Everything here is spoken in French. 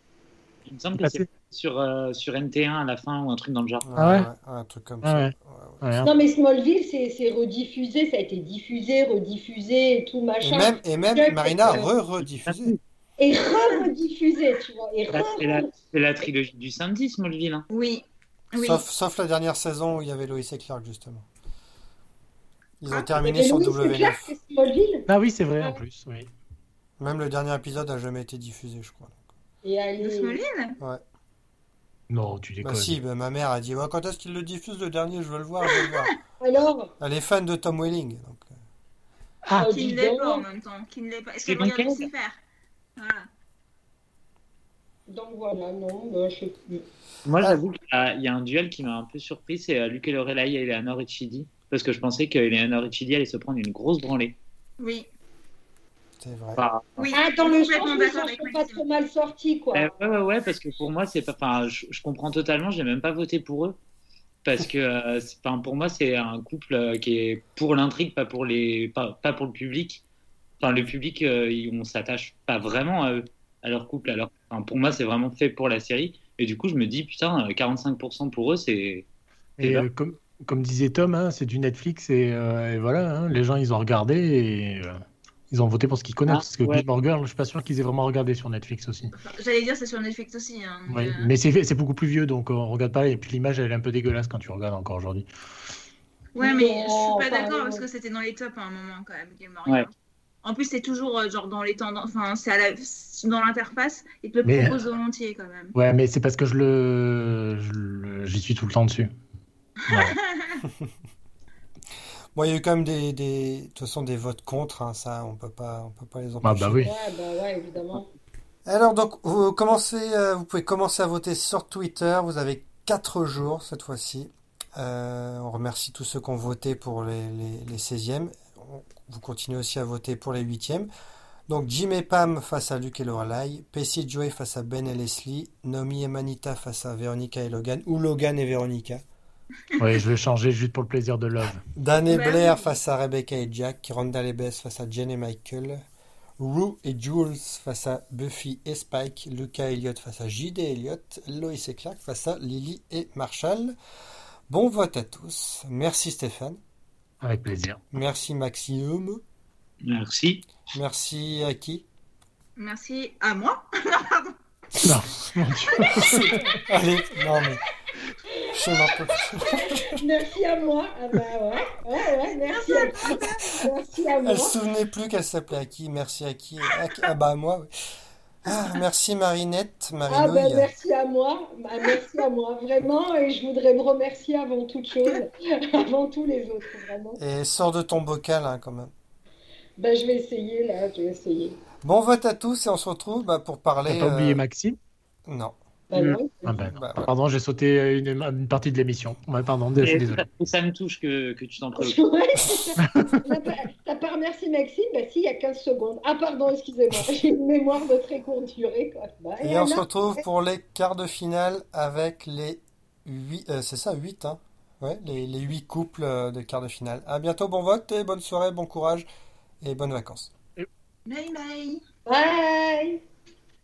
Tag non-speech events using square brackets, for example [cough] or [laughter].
Il me semble que Ah, c'est sur, euh, sur NT1 à la fin ou un truc dans le genre. Ouais, Ah ouais ouais, un truc comme Ah ça. ouais. Ouais, ouais. ouais, hein. Non, mais Smallville, c'est c'est rediffusé. Ça a été diffusé, rediffusé et tout Et machin. même, et même Chuck, Marina a euh, re-rediffusé. Et re-rediffusé, tu vois. Et Là, C'est la, re c'est la trilogie du samedi, Smallville. hein. Oui. Oui. Sauf, sauf la dernière saison où il y avait Lois et Clark, justement. Ils ont Ah, terminé Et sur E Louis, c'est W9. clair que c'est Smallville Ah oui, c'est vrai en plus. Oui. Même le dernier épisode n'a jamais été diffusé, je crois. Et allez... De Smallville Non, tu Bah déconnes. si, bah, ma mère a dit Ouais, quand est-ce qu'il le diffuse le dernier Je veux le voir, je veux [laughs] le voir. Alors Elle est fan de Tom Welling. Donc... euh, Ah, oh, Qui dis ne l'est donc. pas en même temps. Qui ne l'est pas. Est-ce C'est qu'elle regarde lequel Lucifer Voilà. Donc voilà, non, bah, je sais plus. Moi, j'avoue qu'il y a- il y a un duel qui m'a un peu surpris c'est euh, Luke et Lorelai et Eleanor Richidi. Parce que je pensais qu'Eleanor Richidi allait se prendre une grosse branlée. Oui. C'est vrai. Enfin, Oui. Ah, dans le sens Complètement où ils d'accord s'en avec sont pas Maxime. trop mal sortis, quoi. euh, Eh ouais, ouais, ouais, parce que pour moi, c'est pas. Enfin, je, je comprends totalement, j'ai même pas voté pour eux. Parce que euh, c'est- enfin, pour moi, c'est un couple euh, qui est pour l'intrigue, pas, pour les- pas, pas pour le public. Enfin, le public, euh, il- on s'attache pas vraiment à eux, à leur couple. Alors, enfin, pour moi, c'est vraiment fait pour la série. Et du coup, je me dis, putain, euh, 45% pour eux, c'est. et euh, comme, comme disait Tom, hein, c'est du Netflix et, euh, et voilà, hein, les gens ils ont regardé et euh, ils ont voté pour ce qu'ils connaissent. Ah, parce que ouais. Gilmore Girls, je suis pas sûr qu'ils aient vraiment regardé sur Netflix aussi. Enfin, J'allais dire c'est sur Netflix aussi. hein, Mm. Ouais. euh, Mais c'est c'est beaucoup plus vieux, donc on regarde pas. Et puis l'image elle est un peu dégueulasse quand tu regardes encore aujourd'hui. Ouais, mais je Non, suis pas enfin, d'accord non. parce que c'était dans les tops à un moment quand même, Gilmore Ouais. Girls. En plus, c'est toujours euh, genre dans les tendances, enfin, c'est à la- c'est dans l'interface, ils te le Mais- euh, proposent volontiers quand même. Ouais, mais c'est parce que je le je le- j'y suis tout le temps dessus. Voilà. Bon, il y a eu quand même des, des, de toute façon, des votes contre, hein, ça, on peut pas, on peut pas les Ah empêcher. bah oui. Ouais, bah ouais, évidemment. Alors donc, vous commencez, euh, vous pouvez commencer à voter sur Twitter. Vous avez quatre jours cette fois-ci. Euh, on remercie tous ceux qui ont voté pour les, les, les 16e. On- Vous continuez aussi à voter pour les 8e. Donc Jim et Pam face à Luke et Lorelai, Pacey et Joey face à Ben et Leslie, Nomi et Manita face à Veronica et Logan, ou Logan et Veronica, Oui, je vais changer juste pour le plaisir de Love. Dan et Bah Blair oui. face à Rebecca et Jack, Randall et Bess face à Jen et Michael, Rue et Jules face à Buffy et Spike, Luca et Elliot face à JD et Elliot, Lois et Clark face à Lily et Marshall. Bon vote à tous. Merci Stéphane. Avec plaisir. Merci Maxime. Merci. Merci à qui Merci à moi. Non, mon Dieu. Allez, non mais. Je m'en peux plus. Merci à moi. Ah bah ouais, ouais, ouais, merci à Ah, toi. bah, Merci à moi. Elle se souvenait plus qu'elle s'appelait à qui. Merci à qui. À qui- Ah bah moi, oui. Ah, merci Marinette, Ah bah Marinouille. merci à moi. Bah, merci à moi, vraiment. Et je voudrais me remercier avant toute chose, [laughs] avant tous les autres, vraiment. Et sors de ton bocal hein, quand même. Bah je vais essayer, là, je vais essayer. Bon vote à tous et on se retrouve bah, pour parler. T'as pas oublié euh, Maxime Non. Bah non, Ah ben, Bah, ouais. Pardon, j'ai sauté une, une partie de l'émission. Ouais, pardon, je suis Et désolé. ça, ça me touche que, que tu t'en préoccupes. [laughs] Ouais. T'as pas- T'as pas remercié Maxime Bah si, il y a 15 secondes. Ah pardon, excusez-moi, [laughs] j'ai une mémoire de très courte durée. Quoi. Bah, Et on alors se retrouve pour les quarts de finale avec les 8. c'est ça, 8, hein Ouais, les, les 8 couples euh, de quarts de finale. À bientôt, bon vote et bonne soirée, bon courage et bonnes vacances. Bye bye. Bye